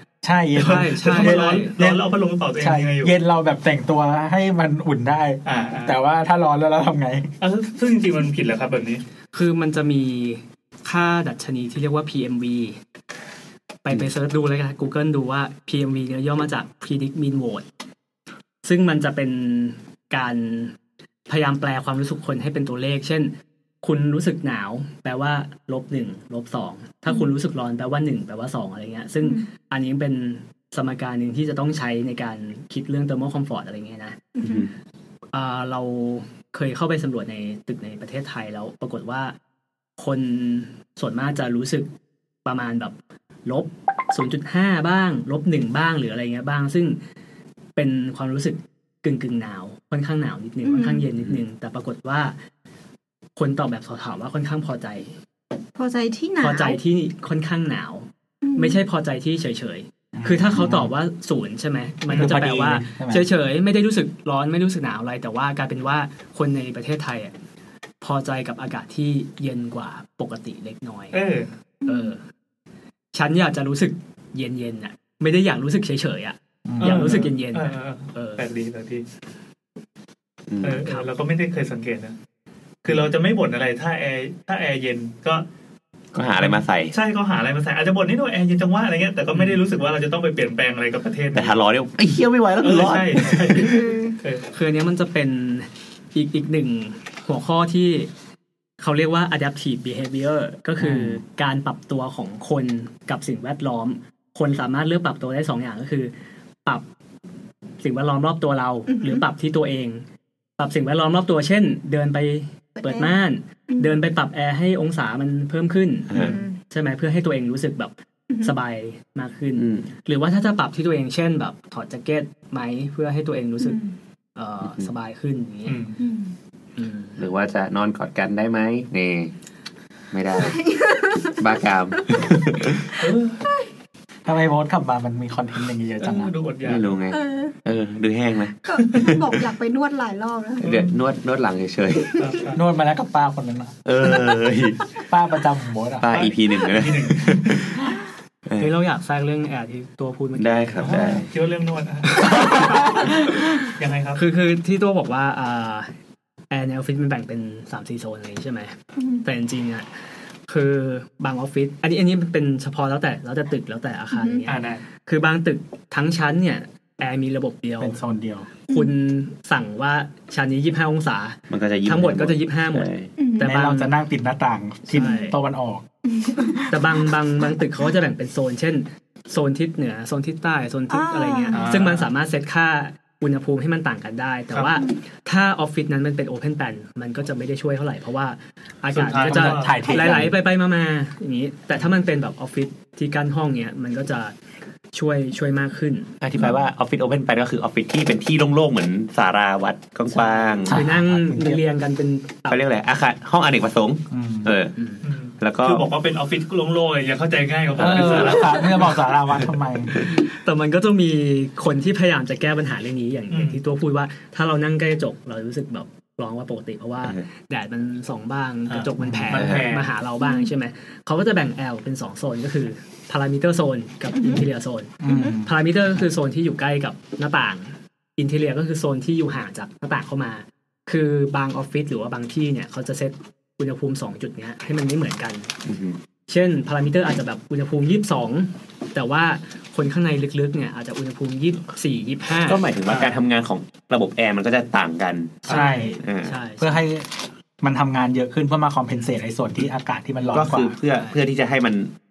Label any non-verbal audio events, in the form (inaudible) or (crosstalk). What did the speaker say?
ใช่เย็น ใช่ใช่ แต่ถ้ามันร้อนร้อนแล้วเอาพัดลมมาเป่าตัวเอง ใช่ ยังไงอยู่ เย็นเราแบบแต่งตัวให้มันอุ่นได้ อ่าแต่ แต่ว่าถ้าร้อนแล้วเราทำไง าซึ่งจริงๆมันผิดแล้วครับแบบนี้ คือมันจะมีค่าดัชนีที่เรียกว่า PMV ไปไปเซิร์ชดูเลยค่ะ Google ดูว่า PMV เนี่ยย่อมาจาก Predict Mean Vote ซึ่งมันจะเป็นการพยายามแปลความรู้สึกคนให้เป็นตัวเลข เช่น คุณรู้สึกหนาว แปลว่าลบหนึ่งลบสองถ้าคุณรู้สึกร้อนแปลว่าหนึ่งแปลว่าสองอะไรเงี้ย ซึ่งอันนี้เป็นสมการหนึ่งที่จะต้องใช้ในการคิดเรื่อง thermal comfort อะไรเงี้ยนะ อืม อ่าเราเคยเข้าไปสำรวจในตึกในประเทศไทยแล้ว ปรากฏว่าคนส่วนมากจะรู้สึกประมาณแบบลบ 0.5 บ้าง ลบหนึ่งบ้างหรืออะไรเงี้ยบ้าง ซึ่งเป็นความรู้สึกกึ่งกึ่งๆหนาว ค่อนข้างหนาวนิดนึงค่อนข้างเย็นนิดนึง แต่ปรากฏว่า คนตอบแบบสอบถามว่าค่อนข้างพอใจ พอใจที่หนาว พอใจที่ค่อนข้างหนาว ไม่ใช่พอใจที่เฉยๆ คือถ้าเขาตอบว่าศูนย์ใช่ไหม มันก็จะแปลว่า คือพอดี เฉ เลย ยๆ ไม่ได้รู้สึกร้อนไม่รู้สึกหนาวอะไร แต่ว่ากลายเป็นว่าคนในประเทศไทยอะพอใจกับอากาศที่เย็นกว่าปกติเล็กน้อย เออ เออ ฉันอยากจะรู้สึกเย็นๆน่ะ ไม่ได้อยากรู้สึกเฉยๆอ่ะ อืม อยากรู้สึกเย็น เอ ๆ อ น่ะ เออ เออ เออแปลกดีแปลกดี อืม เออเออเราก็ไม่ได้เคยสังเกตนะ คือเราจะไม่บ่นอะไรถ้าแอร์ถ้าแอร์เย็นก็ ก็หาอะไรมาใส่ ใช่ก็หาอะไรมาใส่อาจจะบ่นนิดหน่อยแอร์เย็นจังว่าอะไรเงี้ยแต่ก็ไม่ได้รู้สึกว่าเราจะต้องไปเปลี่ยนแปลงอะไรกับประเทศ แต่ถ้าร้อนเนี่ยไอ้เหี้ยไม่ไหวแล้ว เอ กู อ ร้อน ใช่ใช่เออ คืออันเนี้ยมันจะเป็นอีกอีกหนึ่งหัวข้อที่เขาเรียกว่า adaptive behavior ก็คืออการปรับตัวของคนกับสิ่งแวดล้อม คนสามารถเลือกปรับตัวได้สองอย่างก็คือ ปรับสิ่งแวดล้อมรอบตัวเรา หรือปรับที่ตัวเอง ปรับสิ่งแวดล้อมรอบตัว เช่น เดินไปเปิดม่าน เดินไปปรับแอร์ให้องศามันเพิ่มขึ้น อ่า ใช่ไหมเพื่อให้ตัวเองรู้สึกแบบสบายมากขึ้น อืม หรือว่าถ้าจะปรับที่ตัวเองเช่น แบบถอดแจ็คเก็ตไหมเพื่อให้ตัวเองรู้สึก เอ่ออ ม สบายขึ้นอย่างเงี้ อื ย ม อืม หรือว่าจะนอนกอดกันได้ไหมนี่ ไม่ (laughs) ได้ บ้ากาม เออ ทำไมโพสต์ขับมามันมีคอนเทนต์อย่างนี้เยอะจังอะ ดูอดอยาก ไม่รู้ไง เออ เออ ดูแห้งไหม ก็บอกอยากไปนวดหลายรอบแล้ว เดี๋ยวนวดนวดหลังเฉย นวดมาแล้วกับป้าคนนั้นอะ ๆเออ ป้าประจำของโบสอ่ะ ป้า EP หนึ่งนะ เฮ้ยเราอยากแทรกเรื่องแอดที่ตัวพูดเมื่อกี้ ได้ครับได้ คิดว่าเรื่องนวดนะยังไงครับ คือคือที่ตัวบอกว่าอ่าแอร์ในออฟฟิศมันแบ่งเป็นสามสี่โซนอะไรอย่างงี้ใช่ไหมแต่จริงๆอ่ะคือบางออฟฟิศอันนี้อันนี้มันเป็นเฉพาะแล้วแต่แล้วแต่ตึกแล้วแต่อาคารอย่างเงี้ อ่าย ได้ คือบางตึกทั้งชั้นเนี่ยแอร์มีระบบเดียว เป็นโซนเดียว คุณสั่งว่าชั้นนี้ยี่ห้าองศา มันก็จะยิ้ม ทั้งหมดก็จะยี่ห้าหมด ใช่ แต่ แต่ บาง เราจะนั่งติดหน้าต่างทิศ ใช่ ตะวันออก แต่บางบางบางตึกเขาก็จะแบ่งเป็นโซน เช่น โซนทิศเหนือโซนทิศใต้โซนทิศอะไรเงี้ย ซึ่งมันสามารถเซตค่าอุณหภูมิให้มันต่างกันได้ แต่ว่าถ้าออฟฟิศนั้นมันเป็นโอเพนแ a นมันก็จะไม่ได้ช่วยเท่าไหร่ เพราะว่าอากาศมันก็จะ ถ่ายเทกัน ไหลๆไปไปๆมาๆอย่างนี้ แต่ถ้ามันเป็นแบบออฟฟิศที่กั้นห้องเนี้ยมันก็จะช่วยช่วยมากขึ้น อธิบายว่าออฟฟิศโอเพนไปก็คือออฟฟิศที่เป็นที่โล่งๆ เหมือนสาราวัดกว้างๆ ไปนั่งเรียงกันเป็นตับ เขาเรียกอะไรอาคารห้องอเนกประสงค์ อืม เออ อืม อืม แล้วก็ คือบอกว่าเป็นออฟฟิศโล่งๆเลยยังเข้าใจง่ายกว่าผมเอเป็น อ สาระ สาเมื่อบอกสาราวัดทำไม แต่มันก็จะมีคนที่พยายามจะแก้ปัญหาเรื่องนี้อย่าง อืม อย่างที่ตัวพูดว่าถ้าเรานั่งใกล้กระจกเรารู้สึกแบบร้องว่าปกติเพราะว่า เออ แดดมันส่องบ้าง อ่าก ระจกมันแผ่ มันแผ่ มาหาเราบ้างใช่ไหมเขาก็จะแบ่งแอลเป็น 2 โซนก็คือพารามิเตอร์โซนกับอินเทเรียโซน อืม พารามิเตอร์ก็คือโซนที่อยู่ใกล้กับหน้าต่างอินเทเรียก็คือโซนที่อยู่ห่างจากหน้าต่างเข้ามา คือบางออฟฟิศหรือว่าบางที่เนี่ยเขาจะเซตอุณหภูมิ 2 จุดเนี้ยให้มันไม่เหมือนกัน อือหือ เช่นพารามิเตอร์อาจจะแบบอุณหภูมิ22 แต่ว่าคนข้างในลึกๆเนี่ยอาจจะอุณหภูมิ24 25 ก็หมายถึงว่าการทำงานของระบบแอร์มันก็จะต่างกัน ใช่ อ่า ใช่ เพื่อให้มันทำงานเยอะขึ้นเพื่อมาคอมเพนเซตไอ้ส่วนที่อากาศที่มันร้อน ก็ กว่า คือเพื่อเพื่อที่จะให้มัน